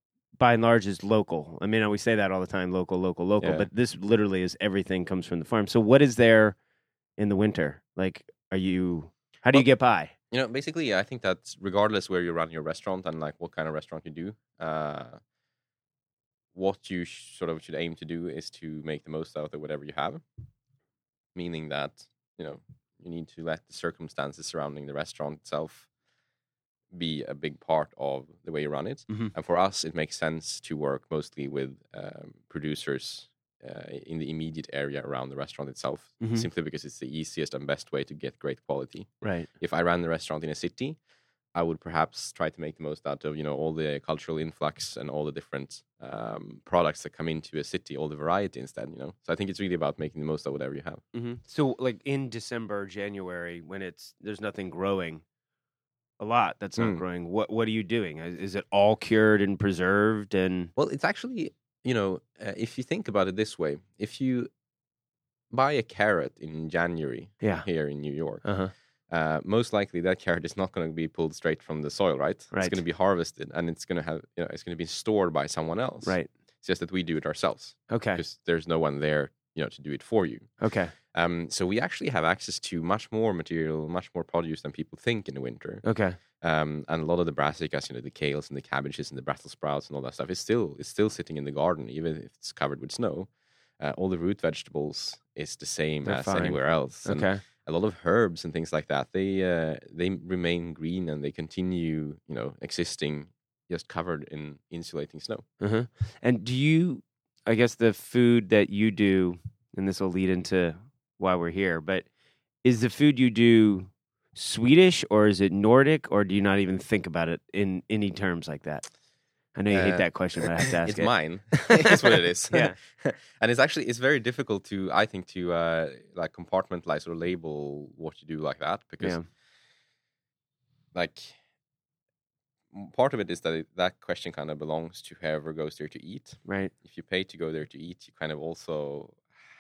by and large is local. I mean, we say that all the time local, local, local, Yeah. but this literally is everything comes from the farm. So, what is there in the winter? Like, are you, how do you Well- get by? you know, basically, I think that's regardless where you run your restaurant and like what kind of restaurant you do, uh, what you sh- sort of should aim to do is to make the most out of whatever you have. Meaning that, you know, you need to let the circumstances surrounding the restaurant itself be a big part of the way you run it. Mhm. And for us, it makes sense to work mostly with um, producers uh, in the immediate area around the restaurant itself, Mhm. simply because it's the easiest and best way to get great quality Right. if I ran the restaurant in a city, I would perhaps try to make the most out of you know all the cultural influx and all the different um, products that come into a city, all the variety instead. You know, so I think it's really about making the most of whatever you have. Mm-hmm. So, like in December, January, when it's, there's nothing growing. A lot that's not Mm. growing. What what are you doing? Is, is it all cured and preserved? And Well, it's actually you know uh, if you think about it this way, if you buy a carrot in January yeah, here in New York, uh huh, uh, most likely that carrot is not going to be pulled straight from the soil, right? It's Right. going to be harvested and it's going to have you know it's going to be stored by someone else. right, It's just that we do it ourselves okay, because there's no one there you know to do it for you. Okay. Um, so we actually have access to much more material, much more produce than people think in the winter. Okay. Um, and a lot of the brassicas, you know, the kales and the cabbages and the brussels sprouts and all that stuff is still is still sitting in the garden, even if it's covered with snow. Uh, all the root vegetables is the same They're as fine. anywhere else. And Okay. a lot of herbs and things like that they uh, they remain green and they continue you know existing just covered in insulating snow Uh-huh. And do you, I guess the food that you do, and this will lead into why we're here, but is the food you do Swedish or is it Nordic or do you not even think about it in any terms like that? I know you hate Uh, that question, but I have to ask it's it. mine that's what it is Yeah. and it's actually it's very difficult to i think to uh like compartmentalize or label what you do like that because Yeah. like m- part of it is that it, that question kind of belongs to whoever goes there to eat Right. if you pay to go there to eat, you kind of also